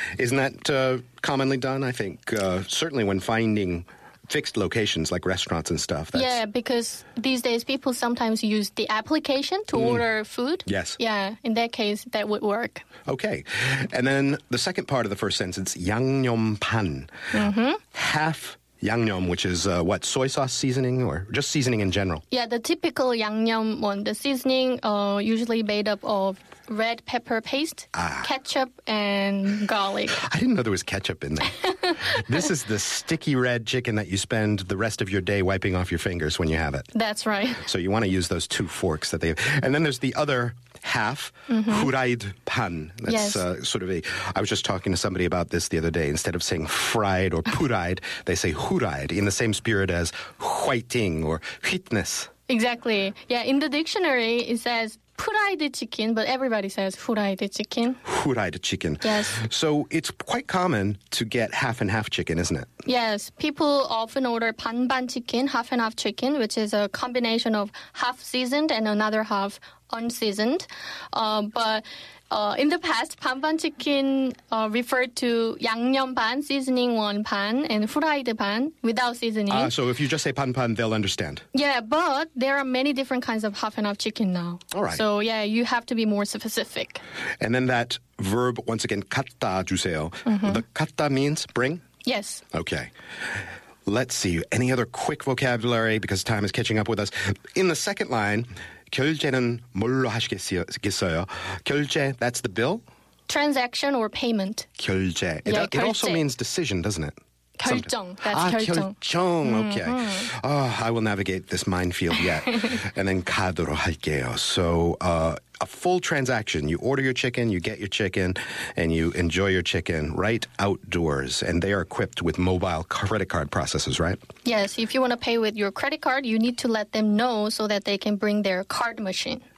Isn't that uh, commonly done? I think uh, certainly when finding fixed locations like restaurants and stuff. That's, yeah, because these days people sometimes use the application to order food. Mm. Yes. Yeah, in that case, that would work. Okay. And then the second part of the first sentence, yangnyeom pan. Half yangnyeom, which is uh, what, soy sauce seasoning or just seasoning in general? Yeah, the typical yangnyeom one, the seasoning uh, usually made up of red pepper paste, ketchup, and garlic. I didn't know there was ketchup in there. this is the sticky red chicken that you spend the rest of your day wiping off your fingers when you have it. That's right. So you want to use those two forks that they have. And then there's the other half, huraid pan. That's Mm-hmm. Yes. uh, sort of a. I was just talking to somebody about this the other day. Instead of saying fried or puraid, they say huraid in the same spirit as whiting or fitness. Exactly. Yeah, in the dictionary it says fried chicken, but everybody says fried chicken. Huraid chicken. Yes. So it's quite common to get half and half chicken, isn't it? Yes, people often order 반반 chicken, half and half chicken, which is a combination of half seasoned and another half unseasoned. Uh, but uh, in the past, 반반 chicken uh, referred to 양념 반, seasoning one pan, and fried pan without seasoning. Uh, so if you just say pan pan, they'll understand. yeah, but there are many different kinds of half and half chicken now. All right. So yeah, you have to be more specific. And then that verb, once again, katta juseo. Mm-hmm. The katta means bring. Yes. Okay. Let's see. Any other quick vocabulary because time is catching up with us. In the second line, 결제는 뭘로 하시겠어요? 결제, that's the bill. Transaction or payment. 결제. Yeah, it, it also 결제. means decision, doesn't it? 결정. That's ah, 결정. 결정. Okay. Oh, I will navigate this minefield yet. and then 가도록 할게요. So uh, a full transaction. You order your chicken, you get your chicken, and you enjoy your chicken right outdoors. And they are equipped with mobile credit card processors, right? Yes, if you want to pay with your credit card, you need to let them know so that they can bring their card machine.